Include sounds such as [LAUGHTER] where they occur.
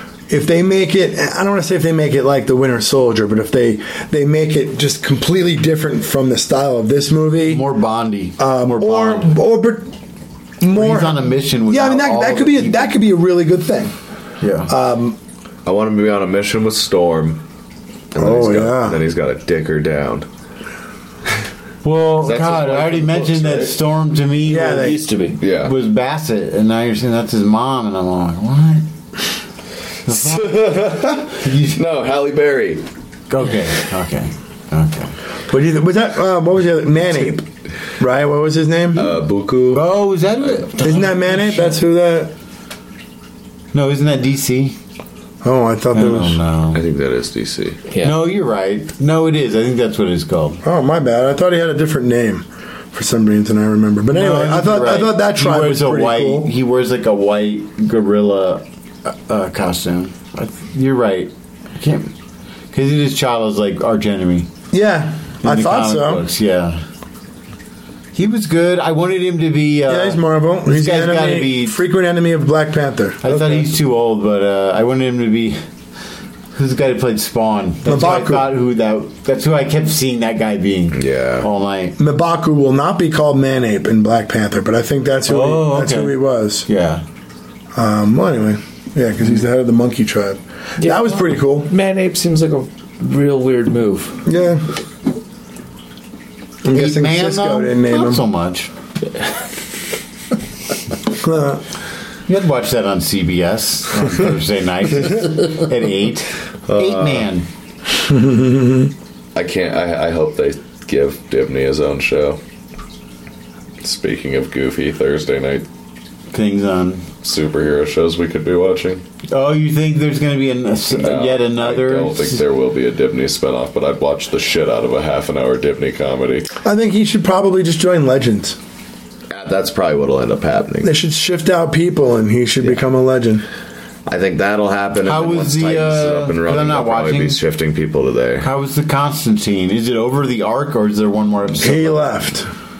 if they make it, I don't want to say if they make it like The Winter Soldier, but if they they make it just completely different from the style of this movie, more Bondy, um, more or Bond. or but more he's on a mission. Yeah, I mean without that, all that the could be a, people. that uh, could be a really good thing. Yeah. I want him to be on a mission with Storm. And then Oh, he's got, yeah. Then he's got to dick her down. well, that's God, his I already wife in the mentioned books, that right? Storm to me Yeah, was, they- Used to be. Yeah. was Bassett, and now you're saying that's his mom, and I'm like, what? no, Halle Berry. Okay, okay, okay. What do you th- was that? Uh, what was the other Manny? Right? What was his name? Uh, Buku. Oh, is that it? Isn't that Manny? That's who that. No, isn't that DC? Oh, I thought I that don't was. know. I think that is DC. Yeah. No, you're right. No, it is. I think that's what it's called. Oh, my bad. I thought he had a different name for some reason. I remember, but anyway, No, I think thought you're I right. thought that he tribe wears was a pretty white. cool. He wears like a white gorilla uh, uh, costume. I, you're right. I can't because it is Chalo's like arch enemy. Yeah, in I the thought comic so. books, Yeah. He was good. I wanted him to be. Uh, yeah, he's Marvel. This He's the guy's got to enemy, be. frequent enemy of Black Panther. I thought he's too old, but uh, I wanted him to be. Who's the guy that played Spawn? That's who I M'Baku. thought who that. That's who I kept seeing that guy being. Yeah. All night. Mabaku will not be called Manape in Black Panther, but I think that's who Oh, he, that's okay. who he was. Yeah. Um, well, anyway, yeah, because he's the head of the monkey tribe. that was pretty cool. Man ape seems like a real weird move. Yeah. I'm Ape guessing Man, Cisco though? didn't name Not him. so much. Uh, You had to watch that on CBS on Thursday [LAUGHS] night at eight. Uh, eight man. I can't. I, I hope they give Dibney his own show. Speaking of goofy Thursday night Things on. superhero shows we could be watching. Oh, you think there's going to be an, No, yet another? I don't think there will be a Dibney spinoff, but I'd watch the shit out of a half an hour Dibney comedy. [LAUGHS] I think he should probably just join Legends. That's probably what'll end up happening. They should shift out people, and he should become a legend. I think that'll happen. How and then was once the, Titans is uh, up and running, I'm not they'll probably Be watching. shifting people to there. How is the Constantine? Is it over the arc or is there one more episode? He left.